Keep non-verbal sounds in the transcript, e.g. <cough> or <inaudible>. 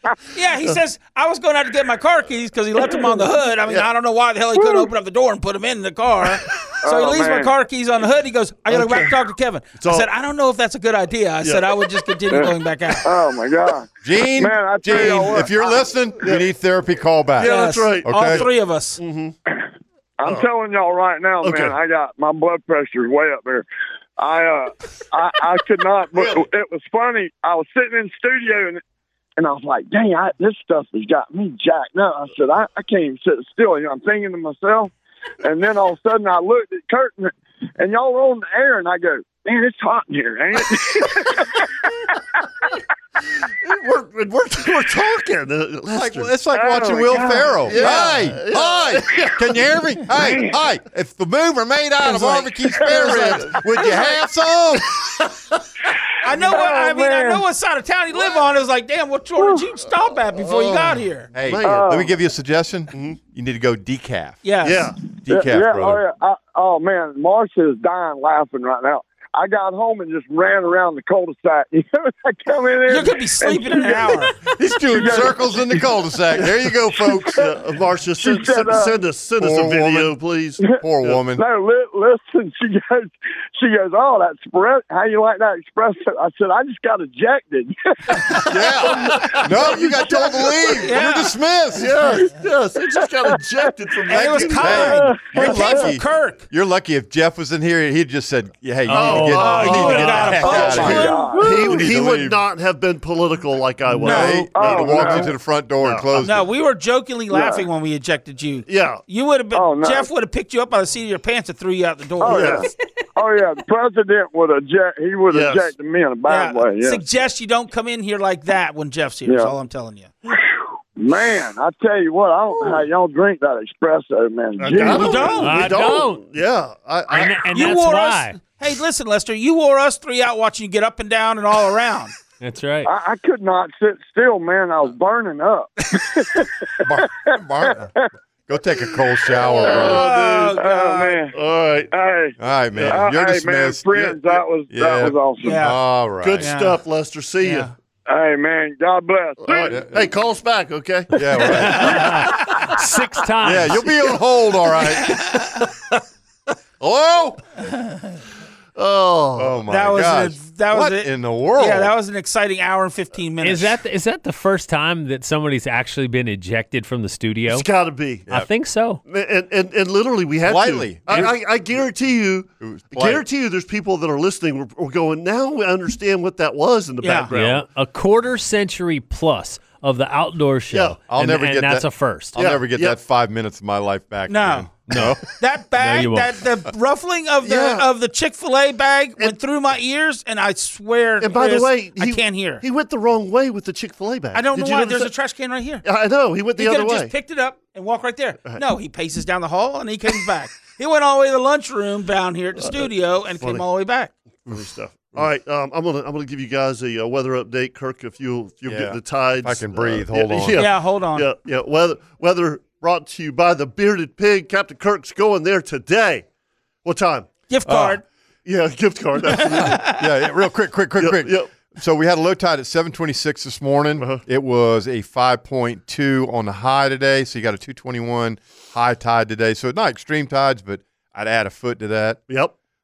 <laughs> Yeah, he says I was going out to get my car keys because he left them on the hood. I mean, Yeah. I don't know why the hell he couldn't open up the door and put them in the car. <laughs> So he Oh, leaves my man. car keys on the hood. He goes, I gotta go back and talk to Kevin. I all- said, I don't know if that's a good idea. I Yeah. said I would just continue going back out. Oh my God, Gene, Man, I Gene, tell y'all what, if you're I- listening, you need therapy. Call back. Yeah, that's right. Okay. All three of us. Mm-hmm. I'm telling y'all right now, Okay. man, I got my blood pressure's way up there. I uh, I, I could not. But it was funny. I was sitting in the studio and and I was like, dang, I, this stuff has got me jacked up. I said, I, I can't even sit still. You know, I'm thinking to myself, and then all of a sudden I looked at Kurt and, and y'all were on the air, and I go, man, it's hot in here, ain't it? we're, we're, <laughs> we're talking. Uh, Like, Lester. it's like Oh, watching my Will God. Ferrell. Yeah. Hey, Yeah. hey, can you hear me? Hey, hey, if the moon <laughs> were made out of It's like- barbecue spare <laughs> <laughs> ribs, would you have some? <laughs> I know what I mean. I man. know what side of town he lived on. It was like, damn, what store did you stop at before you got here? Hey, Man. let me give you a suggestion. Mm-hmm. You need to go decaf. Yes. Yeah. Decaf, yeah, yeah, brother. Oh, yeah. I, oh man, Marsha's dying laughing right now. I got home and just ran around the cul-de-sac. <laughs> You know, I come in there. You could be sleeping an hour. He's doing circles in the cul-de-sac. There you go, <laughs> folks. Uh, Marcia, send, said, send, uh, send us send us a Poor video, woman. <laughs> please. Poor Yeah. woman. No, li- listen. She goes. She goes. Oh, that express. How you like that express? I said I just got ejected. <laughs> Yeah. No, you got <laughs> told to leave. Yeah. You're dismissed. Yes, yes. It just got ejected from And it was Mexico. kind. You're It came lucky. from Kirk. You're lucky if Jeff was in here, he'd just said, yeah, "Hey, you Oh, need to get, you oh, he need to would've get the got a heck punch out of here." God. You need He, he to would leave. not have been political like I was. No, he he'd have Oh, walked no. you to the front door and closed. No, it. we were jokingly laughing when we ejected you. Yeah. You would have been. Oh, no. Jeff would have picked you up by the seat of your pants and threw you out the door. Oh yeah. <laughs> <laughs> oh yeah. The president would eject. He would Yes. ejected me in a Yeah, bad way. Yeah. Suggest you don't come in here like that when Jeff's here. That's Yeah. all I'm telling you. Man, I tell you what. I don't know how y'all drink that espresso, man. I Gee, don't. You don't. We I don't. Yeah. I, I, And, and you that's wore why. us. Hey, listen, Lester. You wore us three out watching you get up and down and all around. That's right. I, I could not sit <laughs> still, man. I was burning up. Bar- bar- <laughs> go take a cold shower, brother. oh Oh God. man. all right. Hey. All right, man. Uh, You're hey, man, dismissed. friends, You're- that was Yeah. that was awesome. Yeah. All right. Good Yeah. stuff, Lester. See ya. Yeah. Hey, man, God bless. All right. Hey, call us back, <laughs> okay? Yeah, all right. Six times. yeah. You'll be on hold. All right. Hello. Oh, Oh my That was gosh. an- that was what it. in the world? Yeah, that was an exciting hour and 15 minutes. Is that the, is that the first time that somebody's actually been ejected from the studio? it's got to be. I think so. And, and and literally, we had Politely. to. I, I, I guarantee you, It was polite. guarantee you, there's people that are listening. We're, we're going now. We understand what that was in the Yeah. background. Yeah, a quarter century plus of the outdoor show. Yeah. I'll and, never and get that's that. a first. I'll Yeah, never get yeah. that five minutes of my life back. No. again. no. That bag, you won't. that the ruffling of the Yeah. of the Chick Fil A bag went through my ears, and I swear. And by Chris, the way, I can't hear. He went the wrong way with the Chick Fil A bag. I don't Did know you why. notice There's a that? trash can right here. I know he went the he could other have way. just picked it up and walked right there. No, he paces down the hall and he comes back. He went all the way to the lunchroom down here at Uh, the studio and came all the way back. Funny stuff. All right, um, I'm gonna I'm gonna give you guys a, uh weather update, Kirk. If you if you will Yeah. get the tides, I can breathe. Uh, Hold yeah, on. Yeah, Yeah, yeah, hold on. yeah, Weather weather brought to you by the Bearded Pig. Captain Kirk's going there today. What time? Uh, Gift card. Yeah, <laughs> gift <laughs> card. Absolutely. yeah, yeah, real quick, quick, quick, Yep, quick. yep. Uh-huh. So we had a low tide at 7:26 this morning. It was a 5.2 on the high today, so you got a 221 high tide today. So not extreme tides, but I'd add a foot to that. yep.